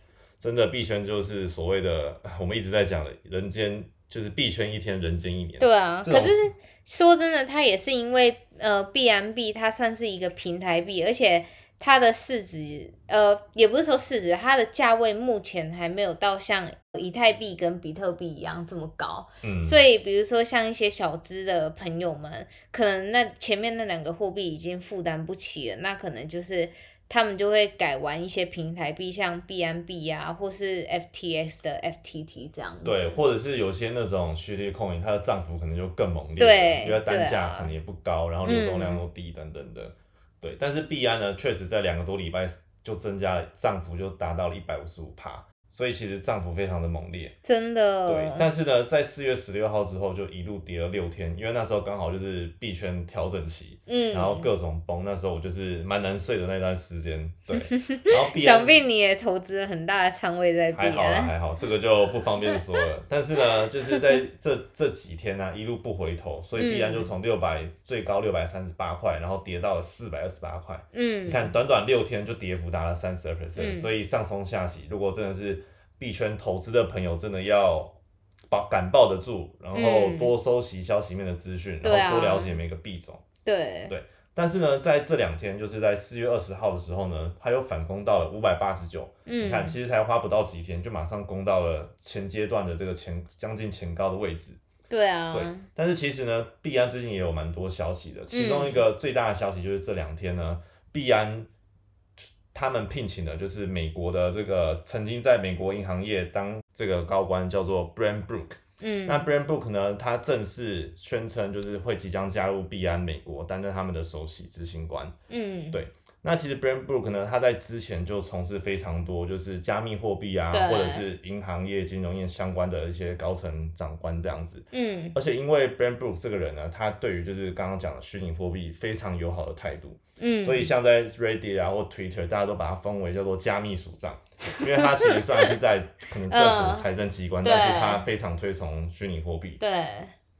真的币圈就是所谓的我们一直在讲的人间，就是币圈一天人间一年。对啊，这种可是说真的，它也是因为呃币安币它算是一个平台币，而且它的市值呃也不是说市值，它的价位目前还没有到像以太币跟比特币一样这么高，嗯，所以比如说像一些小资的朋友们，可能那前面那两个货币已经负担不起了，那可能就是。他们就会改玩一些平台币，像币安币啊，或是 FTX 的 FTT 这样子。对，或者是有些那种虚拟控影，它的涨幅可能就更猛烈了，对因为它单对价啊可能也不高，然后流动量又低等等的。对，但是币安呢，确实在两个多礼拜就增加了涨幅，就达到了一百五十五帕，所以其实涨幅非常的猛烈。真的。对，但是呢，在四月十六号之后就一路跌了六天，因为那时候刚好就是币圈调整期，嗯，然后各种崩，那时候我就是蛮难睡的那段时间。 对，然后币安想必嗯你也投资了很大的仓位在币还好啦，安，还好，这个就不方便说了。但是 呢，就是在这这几天呢、啊一路不回头，所以必然就从六百、最高六百三十八块，然后跌到了四百二十八块。你嗯，看，短短六天就跌幅达了三十二 percent，嗯所以上冲下洗，如果真的是币圈投资的朋友，真的要。把敢抱得住，然后嗯多收集消息面的资讯，对然啊后多了解每个币种。对，但是呢，在这两天，就是在四月二十号的时候呢，它又反攻到了五百八十九，你看，嗯，其实才花不到几天，就马上攻到了前阶段的这个前将近前高的位置。对对啊，但是其实呢，币安最近也有蛮多消息的，嗯其中一个最大的消息就是这两天呢，币安他们聘请的就是美国的这个曾经在美国银行业当这个高官，叫做 Brand Brook。嗯，那 Brand Brook 呢，他正式宣称就是会即将加入币安美国，担任他们的首席执行官。嗯，对那其实 Brand Brook 呢，他在之前就从事非常多就是加密货币啊，对或者是银行业、金融业相关的一些高层长官这样子。嗯，而且因为 Brand Brook 这个人呢，他对于就是刚刚讲的虚拟货币非常友好的态度，嗯，所以像在 Reddit 啊或 Twitter，大家都把它分为叫做加密署长，因为他其实算是在可能政府的嗯财政机关，对但是他非常推崇虚拟货币。对，